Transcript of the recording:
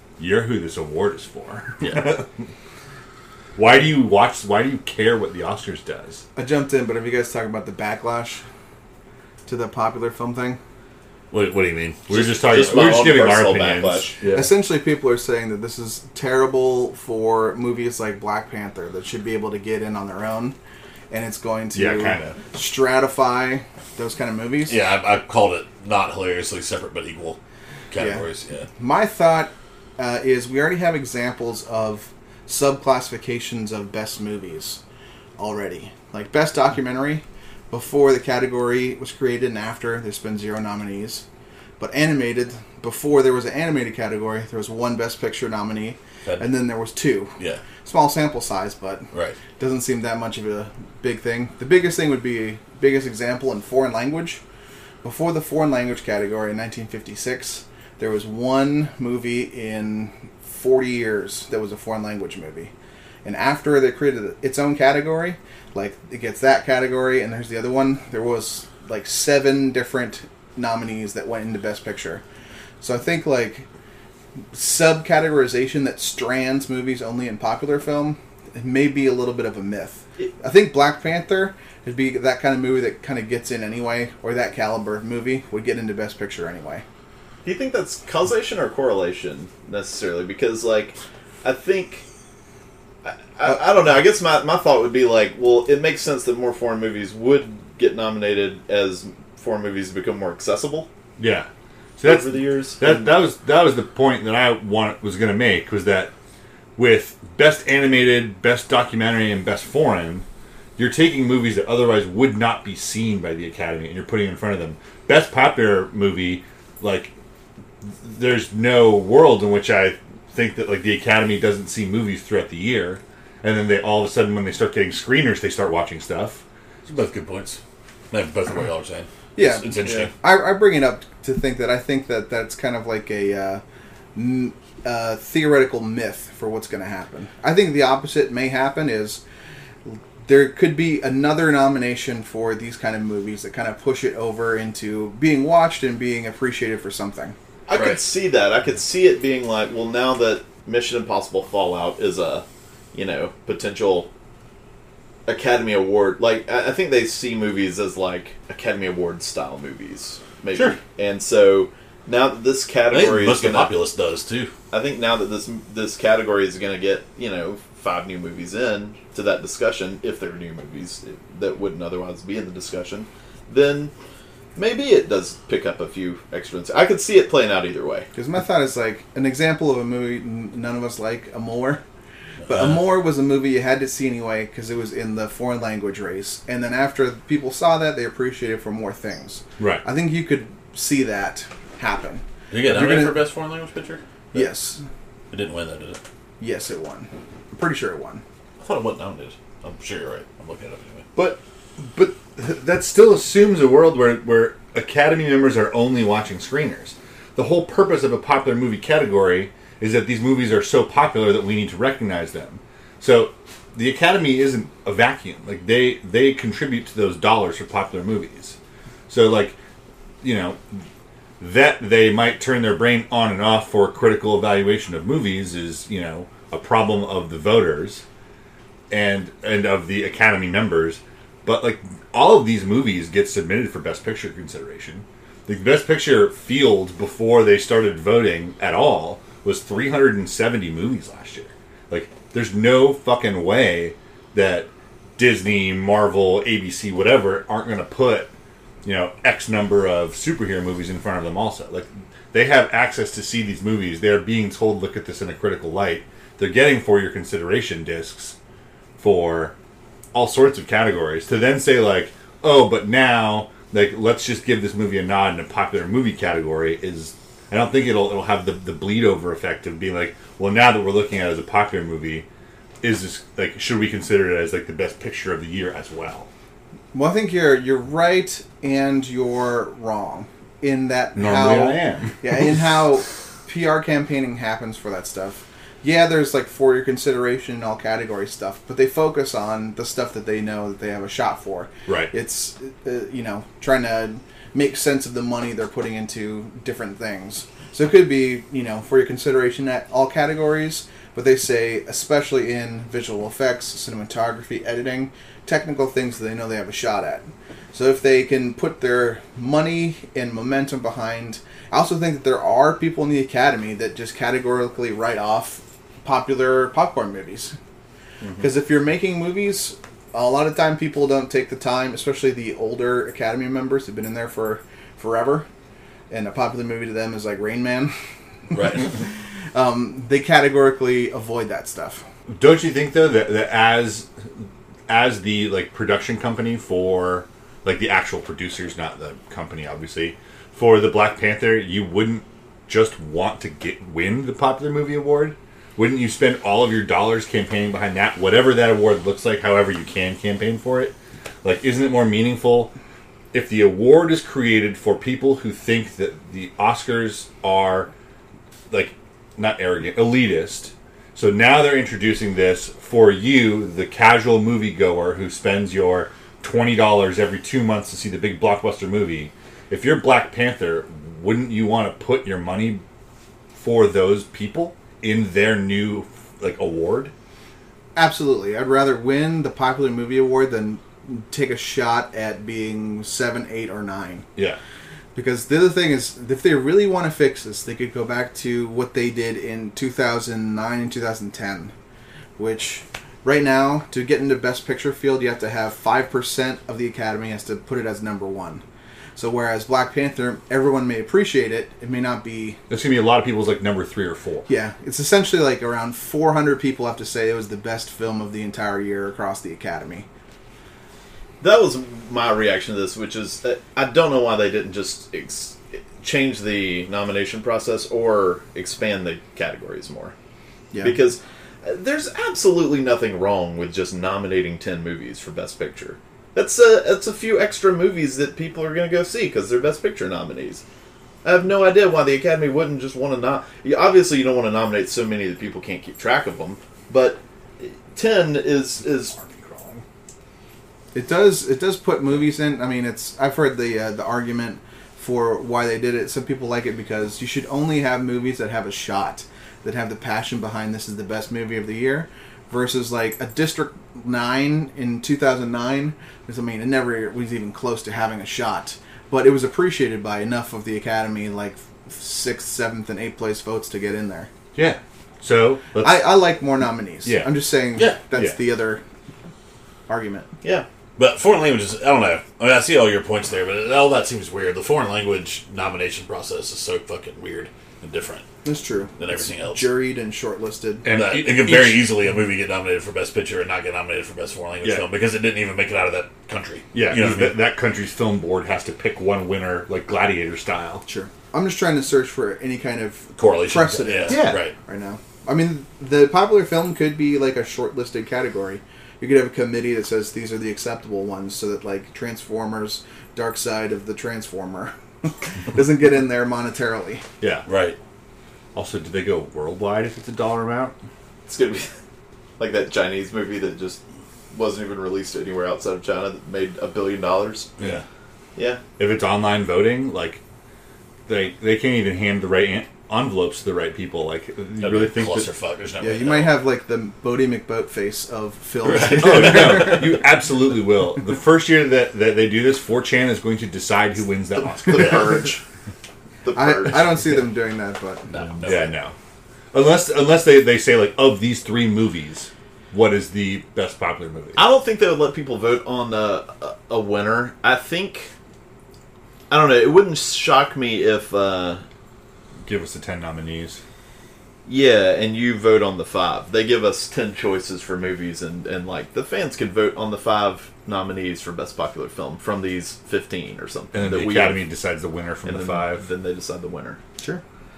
you're who this award is for. Yeah. Why do you watch? Why do you care what the Oscars does? I jumped in, but have you guys talking about the backlash to the popular film thing? What, what do you mean? We were just talking. just we my were just own giving our personal opinions. backlash. Yeah. Essentially, people are saying that this is terrible for movies like Black Panther that should be able to get in on their own, and it's going to Yeah, kinda. stratify those kind of movies. Yeah, I, I called it not hilariously separate but equal categories. Yeah. My thought uh, is we already have examples of subclassifications of best movies already, like best documentary before the category was created and after there's been zero nominees, but animated before there was an animated category there was one best picture nominee, That- and then there was two. yeah, small sample size, but right. doesn't seem that much of a big thing. The biggest thing would be biggest example in foreign language. Before the foreign language category in 1956, there was one movie in 40 years that was a foreign language movie. And after they created its own category, like it gets that category and there's the other one, there was like seven different nominees that went into best picture. So I think like subcategorization that strands movies only in popular film it may be a little bit of a myth. I think Black Panther would be that kind of movie that kind of gets in anyway, or that caliber of movie would get into Best Picture anyway. Do you think that's causation or correlation necessarily? Because like, I think. I, Uh, I, I don't know. I guess my, my thought would be like, well, it makes sense that more foreign movies would get nominated as foreign movies become more accessible Yeah. So that's over the years. That that was that was the point that I want was going to make was that with best animated, best documentary, and best foreign, you're taking movies that otherwise would not be seen by the Academy, and you're putting in front of them. Best popular movie, like there's no world in which I think that like the Academy doesn't see movies throughout the year. and then they all of a sudden when they start getting screeners, they start watching stuff. They're both good points. They have both of what y'all are saying. Yeah. It's, it's interesting. I, I bring it up to think that I think that that's kind of like a uh, m- uh, theoretical myth for what's going to happen. I think the opposite may happen is there could be another nomination for these kind of movies that kind of push it over into being watched and being appreciated for something. I Right. could see that. I could see it being like, well, now that Mission Impossible Fallout is a, you know, potential Academy Award. Like, I I think they see movies as like Academy Award style movies, maybe. Sure. And so now that this I think category is most of going the to, populace does too. I think now that this this category is going to get, you know, five new movies in to that discussion, if they're new movies that wouldn't otherwise be in the discussion, then. Maybe it does pick up a few extra. I could see it playing out either way. Because my thought is like an example of a movie n- none of us like, Amour. But Uh-huh. Amour was a movie you had to see anyway because it was in the foreign language race. And then after people saw that, they appreciated it for more things. Right. I think you could see that happen. Did you get You're nominated for gonna- best foreign language picture? Yes. It didn't win though, did it? Yes, it won. I'm pretty sure it won. I thought it wasn't nominated. I'm sure you're right. I'm looking it up anyway. But but that still assumes a world where where Academy members are only watching screeners. The whole purpose of a popular movie category is that these movies are so popular that we need to recognize them. So the Academy isn't a vacuum. Like they they contribute to those dollars for popular movies. So like you know that they might turn their brain on and off for critical evaluation of movies is you know a problem of the voters and and of the academy members but like all of these movies get submitted for best picture consideration the best picture field before they started voting at all was 370 movies last year like there's no fucking way that disney marvel abc whatever aren't going to put you know x number of superhero movies in front of them also like they have access to see these movies they're being told look at this in a critical light they're getting for your consideration discs for all sorts of categories to then say like oh but now like let's just give this movie a nod in a popular movie category is i don't think it'll it'll have the, the bleed over effect of being like well now that we're looking at it as a popular movie is this like should we consider it as like the best picture of the year as well Well, I think you're you're right and you're wrong in that normally how i am yeah, and how PR campaigning happens for that stuff. Yeah, there's like for your consideration and all category stuff, but they focus on the stuff that they know that they have a shot for. Right. It's uh, you know trying to make sense of the money they're putting into different things. So it could be you know for your consideration at all categories, but they say especially in visual effects, cinematography, editing, technical things that they know they have a shot at. So if they can put their money and momentum behind, I also think that there are people in the academy that just categorically write off popular popcorn movies. Because if you're making movies, a lot of time people don't take the time, especially the older Academy members who've been in there for forever. And a popular movie to them is like Rain Man. Um, Right. They categorically avoid that stuff. don't you think though that, that as as the like production company for like the actual producers not the company obviously for the black panther you wouldn't just want to get win the popular movie award wouldn't you spend all of your dollars campaigning behind that whatever that award looks like however you can campaign for it like isn't it more meaningful if the award is created for people who think that the oscars are like not arrogant, elitist. So now they're introducing this for you, the casual moviegoer who spends your twenty dollars every two months to see the big blockbuster movie. If you're Black Panther, wouldn't you want to put your money for those people in their new like award? Absolutely. I'd rather win the popular movie award than take a shot at being 7, 8, or 9. Yeah. Because the other thing is, if they really want to fix this, they could go back to what they did in 2009 and 2010, which right now, to get into Best Picture field, you have to have 5% of the Academy has to put it as number one. So whereas Black Panther, everyone may appreciate it, it may not be. That's gonna be a lot of people's like number three or four. Yeah, it's essentially like around 400 people have to say it was the best film of the entire year across the Academy. that was my reaction to this, which is uh, I don't know why they didn't just ex- change the nomination process or expand the categories more. Yeah. Because uh, There's absolutely nothing wrong with just nominating ten movies for Best Picture. That's a that's a few extra movies that people are going to go see because they're Best Picture nominees. I have no idea why the Academy wouldn't just want to not. you- Obviously, you don't want to nominate so many that people can't keep track of them. But uh, ten is is It does. It does put movies in. I mean, it's. I've heard the uh, the argument for why they did it. Some people like it because you should only have movies that have a shot, that have the passion behind. This is the best movie of the year, versus like a District Nine in two thousand nine. Because I mean, it never was even close to having a shot, but it was appreciated by enough of the Academy, like sixth, seventh, and eighth place votes to get in there. Yeah. So let's, I, I like more nominees. Yeah. I'm just saying Yeah, that's yeah. the other argument. yeah. But foreign languages, I don't know. I mean, I see all your points there, but all that seems weird. The foreign language nomination process is so fucking weird and different That's true. than everything else. Juried and shortlisted. and That- e- it could very each- easily a movie get nominated for best picture and not get nominated for best foreign language Yeah. film because it didn't even make it out of that country. Yeah, you know 'cause what I that, that country's film board has to pick one winner, like gladiator style. Sure. I'm just trying to search for any kind of Correlation. precedent. Yeah, Yeah. right. now. I mean, the popular film could be like a shortlisted category. You could have a committee that says these are the acceptable ones, so that like Transformers, Dark Side of the Transformer, doesn't get in there monetarily. Yeah. mean? Right. Also, do they go worldwide if it's a dollar amount? It's gonna be like that Chinese movie that just wasn't even released anywhere outside of China that made a billion dollars. Yeah. Yeah. If it's online voting, like they they can't even hand the right en- envelopes to the right people. Like you That'd really be think that, clusterfuck. There's no Yeah, way you that- might have like the Bodie McBoat face of film. Oh no, you absolutely will. The first year that, that they do this, 4chan is going to decide who wins that Oscar. The Purge. The I, Purge. I don't see them doing that, but No, no yeah, way. no. Unless unless they, they say like of these three movies, what is the best popular movie? I don't think they would let people vote on a, a winner. I think. I don't know. It wouldn't shock me if, uh, Give us the ten nominees. yeah, and you vote on the five. They give us ten choices for movies, and, and like the fans can vote on the five nominees for best popular film from these fifteen or something. And then that the we Academy decides the winner from and the then, five. Then they decide the winner. sure.